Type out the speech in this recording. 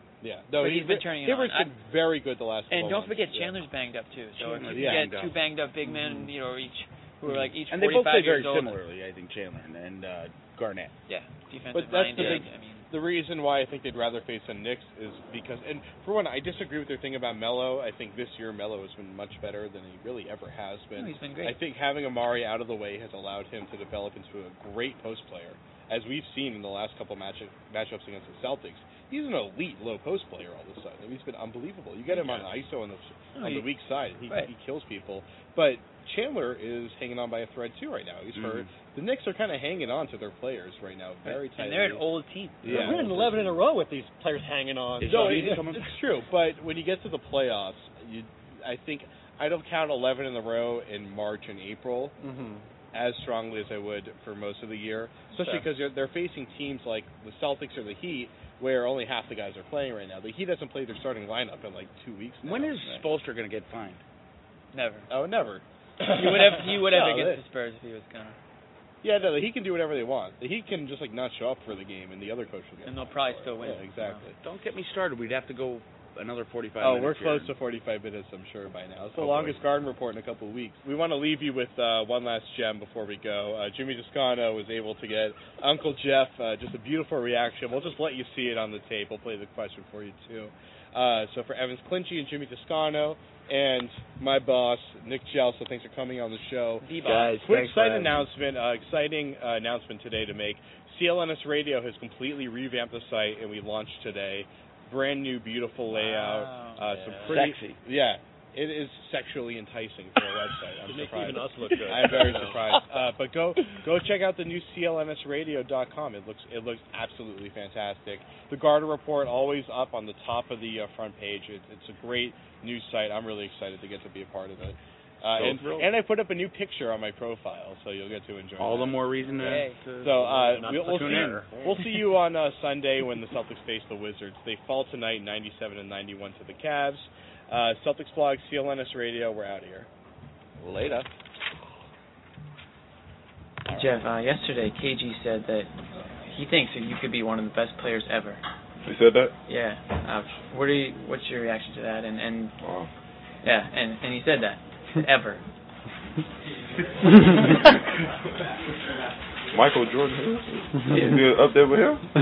yeah, no, but he's been re- turning it Hibbert's on. been very good the last. And couple don't months. forget Chandler's banged up too. So if Chandler's you banged get up. two banged up big men, Mm-hmm. you know, each who are like each and they both 45 play very years old. similarly, I think Chandler and, and uh, Garnett. Yeah, But defensive that's the minded. big. The reason why I think they'd rather face the Knicks is because, and for one, I disagree with their thing about Melo. I think this year Melo has been much better than he really ever has No, been. he's been great. I think having Amari out of the way has allowed him to develop into a great post player, as we've seen in the last couple match- matchups against the Celtics. He's an elite low post player all of a sudden. I mean, he's been unbelievable. You get him on ISO on the No, on he- the weak side, he, right. he kills people. But Chandler is hanging on by a thread too right now. He's Mhm. hurt. Mm-hmm. The Knicks are kind of hanging on to their players right now, very tightly. And they're an old team. Yeah. We're in 11 in a row with these players hanging on. No, it, it's true. But when you get to the playoffs, you, I think I don't count 11 in a row in March and April Mm-hmm. as strongly as I would for most of the year, especially Sure. because they're, they're facing teams like the Celtics or the Heat, where only half the guys are playing right now. The Heat hasn't played their starting lineup in like two weeks. Now. When is Spolster going to get fined? Never. Oh, never. He would have he would have No, against they- the Spurs if he was gonna. Yeah, no, he can do whatever they want. He can just like not show up for the game, and the other coach will get. And they'll probably still win. Yeah, exactly. Don't get me started. We'd have to go another 45 Oh, minutes we're here. close to 45 minutes, I'm sure by now. It's the Oh, boy. longest garden report in a couple of weeks. We want to leave you with uh, one last gem before we go. Uh, Jimmy Descano was able to get Uncle Jeff uh, just a beautiful reaction. We'll just let you see it on the tape. We'll play the question for you too. Uh, so for Evans Clinchy and Jimmy Descano and my boss Nick Gelso, thanks for coming on the show. The boss. Guys, quick thanks for side having me. announcement, uh, exciting uh, announcement today to make. CLNS Radio has completely revamped the site, and we launched today. Brand new, beautiful layout. Uh, Some pretty, Sexy. Yeah, it is sexually enticing for a website. I'm It makes surprised. even us look good. I'm very surprised. Uh, but go go check out the new clnsradio.com. It looks it looks absolutely fantastic. The Garter Report always up on the top of the uh, front page. It, it's a great news site. I'm really excited to get to be a part of it. Uh, So and, thrilled. and I put up a new picture on my profile, so you'll get to enjoy. All that. the more reason to, Yay. to So uh, not we'll, we'll tune see, in. we'll see you on uh, Sunday when the Celtics face the Wizards. They fall tonight, 97 and 91 to the Cavs. Uh, Celtics blog, CLNS radio. We're out of here. Later. Jeff, uh, yesterday KG said that he thinks that you could be one of the best players ever. He said that? Yeah. Uh, what do you, What's your reaction to that? And and yeah, and and he said that ever. Michael Jordan Yeah. is he up there with him?